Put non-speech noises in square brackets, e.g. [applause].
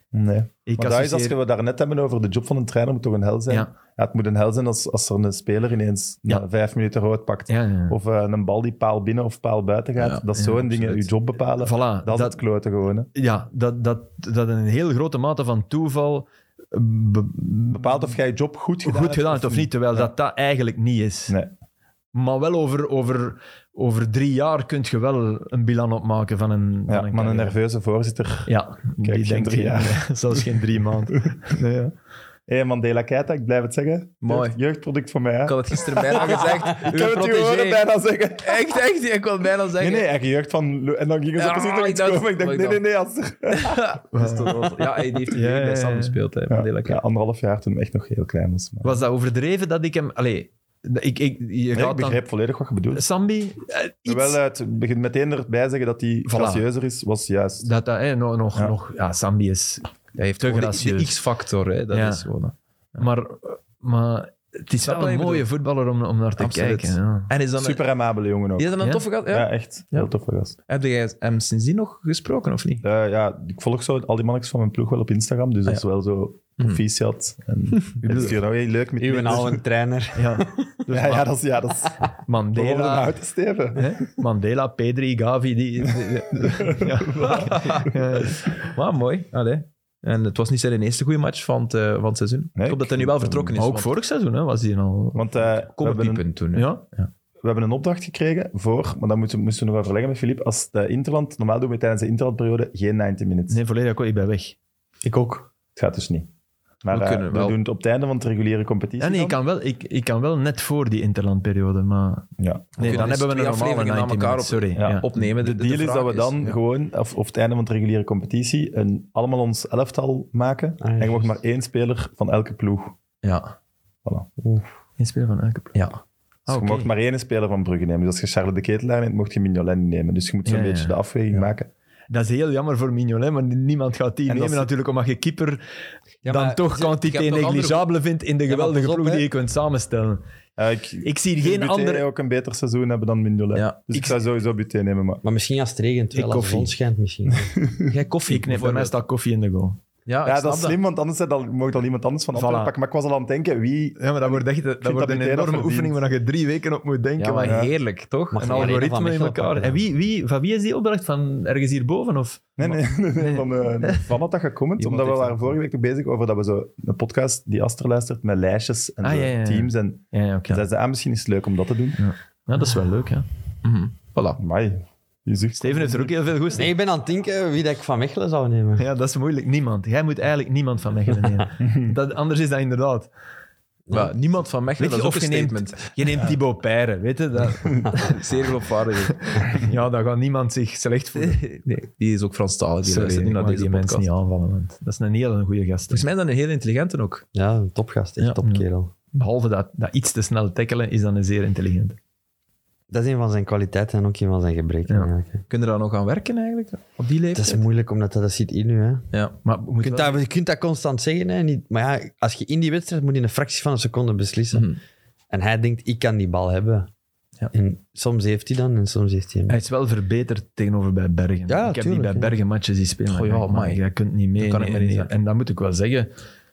Nee. Ik maar dat is als associeer... we het daarnet hebben over de job van een trainer, moet toch een hel zijn? Ja. Ja. het moet een hel zijn als, als er een speler ineens Ja. na vijf minuten rood pakt. Ja, ja. Of eh, een bal die paal binnen of paal buiten gaat. Ja, dat ja, zo'n dingen je absoluut. job bepalen. Voilà, dat is dat- het kloten gewoon. Hè. ja, dat, dat, dat een heel grote mate van toeval eh, be- Bepaalt of jij je job goed gedaan goed hebt gedaan hebt of niet, terwijl dat dat eigenlijk niet is. Nee. Maar wel over, over, over drie jaar kun je wel een bilan opmaken van een... Ja, van een maar een carrière. nerveuze [laughs] voorzitter. Ja, Kijk, geen die denkt drie geen- jaar. nee, [laughs] zelfs geen drie [laughs] maanden. Nee, ja. hey, Mandela Keita, ik blijf het zeggen. Mooi. Jeugd- Jeugdproduct voor mij. Hè? Ik had het gisteren bijna gezegd. Ik heb het u horen bijna zeggen. Echt, echt. Ik wil bijna Nee, zeggen. nee, hij jeugd van... Lo- En dan gingen ze Ja, precies nog ik iets dacht- komen. Ik dacht, ik nee, nee, dacht- nee. Als er... Dus dat was- ja, hij die [laughs] heeft Ja, ja, bij ja, Sam ja. gespeeld. Hè, ja, Mandela Cup. ja, anderhalf jaar toen hij echt nog heel klein was. Maar... Was dat overdreven dat ik hem... Allee, ik, ik, je Nee, ik gaat dan... begrijp volledig wat je bedoelt. Sambi, eh, iets... Wel, het begint meteen erbij zeggen dat hij gracieuzer is, was juist. Dat dat, hè, nog, nog, Ja. nog, ja, Sambi is. Hij heeft Te gewoon de- de, gracieus. X-factor. hè, Dat Ja. is gewoon... Maar, maar Het is Snap wel wat een ik mooie bedoel? voetballer om, om naar te Absoluut. kijken. Ja. En is dan Super amabele jongen ook. Is Ja, dat dan een Ja? toffe gast? Ja. echt. Ja. Heel toffe gast. Heb jij hem sindsdien nog gesproken of niet? Eh, ja, ik volg zo al die mannetjes van mijn ploeg wel op Instagram, Ah, dus dat is wel zo Mhm. proficiat. [laughs] En het is hier nou heel leuk met Uw niks. oude trainer. Ja. [laughs] Ja, ja, dat is... Ja, [laughs] dat is we worden een Mandela, houten steven. hè? Mandela, Pedri, Gavi. Die, ja. Ja. Maar mooi. Allee. En het was niet zijn eerste goede match van het, eh, van het seizoen. Nee, ik hoop dat hij nu wel vertrokken is. Maar ook want- vorig seizoen hè, was hij al... Want eh, we, Kom op hebben die een, punt toen. hè. Ja, we hebben een opdracht gekregen voor, maar dat moeten, moesten we nog wel verleggen met Filip, als de Interland, normaal doen we tijdens de Interlandperiode geen 90 minutes. nee, volledig akkoord. Ik ben weg. Ik ook. Het gaat dus niet. Maar We eh, we, kunnen wel. doen het op het einde van de reguliere competitie. Ja, nee, ik dan. kan, wel, ik, ik kan wel net voor die interlandperiode, maar... Ja. Nee, kunnen dan dus hebben we twee een normale afleveringen 90 na elkaar minutes, sorry. Ja. ja. Opnemen. De deal is vraag dat we dan ja. gewoon, of, of het einde van de reguliere competitie, een, allemaal ons elftal maken. Ah, ja, en je mag juist. maar één speler van elke ploeg. Ja. Voilà. Geen speler van elke ploeg. ja. Dus Ah, je oké. mocht maar één speler van Brugge nemen. Dus als je Charles de Ketelaar neemt, mocht je Mignolet niet nemen. Dus je moet zo'n Ja, ja, beetje ja. de afweging maken. Dat is heel jammer voor Mignolet, maar niemand gaat die En dat nemen is- natuurlijk, omdat je keeper dan maar toch je hebt quantité nog andere- negligabele vindt in de maar geweldige pas op, ploeg hè. die je kunt samenstellen. Eh, ik, Ik zie vind geen Buté andere... ook een beter seizoen hebben dan Mignolet. Ja. Dus ik, Ik- zou sowieso Buté nemen. Maar Maar misschien als het regent, Ik wel als de zon koffie. schijnt [laughs] misschien. Jij koffie. Ik neem, bij mij bijvoorbeeld. staat koffie in de goal. Ja, ja, ik dat is snap slim, want anders had al, mocht al iemand anders van Antwerpen pakken. Maar ik was al aan het denken, wie... Ja, maar dat wordt echt dat dat wordt een Buté dat enorme verdient. oefening waar je drie weken op moet denken. Ja, maar want heerlijk, toch? Mag Een je alleen maar van algoritme in Mechelen elkaar. pakken, En wie, wie, van wie is die opdracht? Van ergens hierboven? Of? Nee, nee, [laughs] nee, nee, Van, eh, van had dat gekomen? Iemand Omdat we heeft waren dat- vorige week nog bezig over dat we zo een podcast die Aster luistert met lijstjes en Ah, zo ja, ja, ja. teams. En Ja, ja, oké. zij zei, ah, misschien is het leuk om dat te doen. Ja, dat is wel leuk, ja. Mhm. Voilà. Amai, je zucht. Steven heeft er ook heel veel goed Nee, ik ben aan het denken wie dat ik van Mechelen zou nemen. Ja, dat is moeilijk. Niemand. Jij moet eigenlijk niemand van Mechelen nemen. Dat, anders is dat inderdaad. Maar niemand van Mechelen, Weet dat je, is ook of een je statement. neemt, je neemt Thibaut Peire, weet je? Dat, Zeer geloofwaardig. ja, dan gaat niemand zich slecht voelen. nee, die is ook Franstalig. Die Sorry, luistert niet ik mag naar die deze podcast. Dus mensen niet aanvallen. Want dat is een hele goede gast. Dus Volgens mij is dat een heel intelligente ook. Ja, een topgast, echt Ja. topkerel. Behalve dat, dat iets te snel tackelen, is dan een zeer intelligente. Dat is een van zijn kwaliteiten en ook een van zijn gebreken. Ja. eigenlijk, hè. Kunnen daar nog aan werken eigenlijk? Op die Het is leeftijd? moeilijk, omdat dat, dat zit in nu. Hè. Je, Ja. Maar we moeten kunt wel- dat, je kunt dat constant zeggen, hè. Niet, maar ja, als je in die wedstrijd moet je in een fractie van een seconde beslissen. Mhm. En hij denkt, ik kan die bal hebben. Ja. En soms heeft hij dan en soms heeft hij hem Hij niet. is wel verbeterd tegenover bij Bergen. Ja, ik heb die tuurlijk, bij ja. Bergen matches die spelen. Goh, ja, Maar amai. Jij kunt niet mee. Dat kan ik nee, me niet nee. zeggen. En dat moet ik wel zeggen.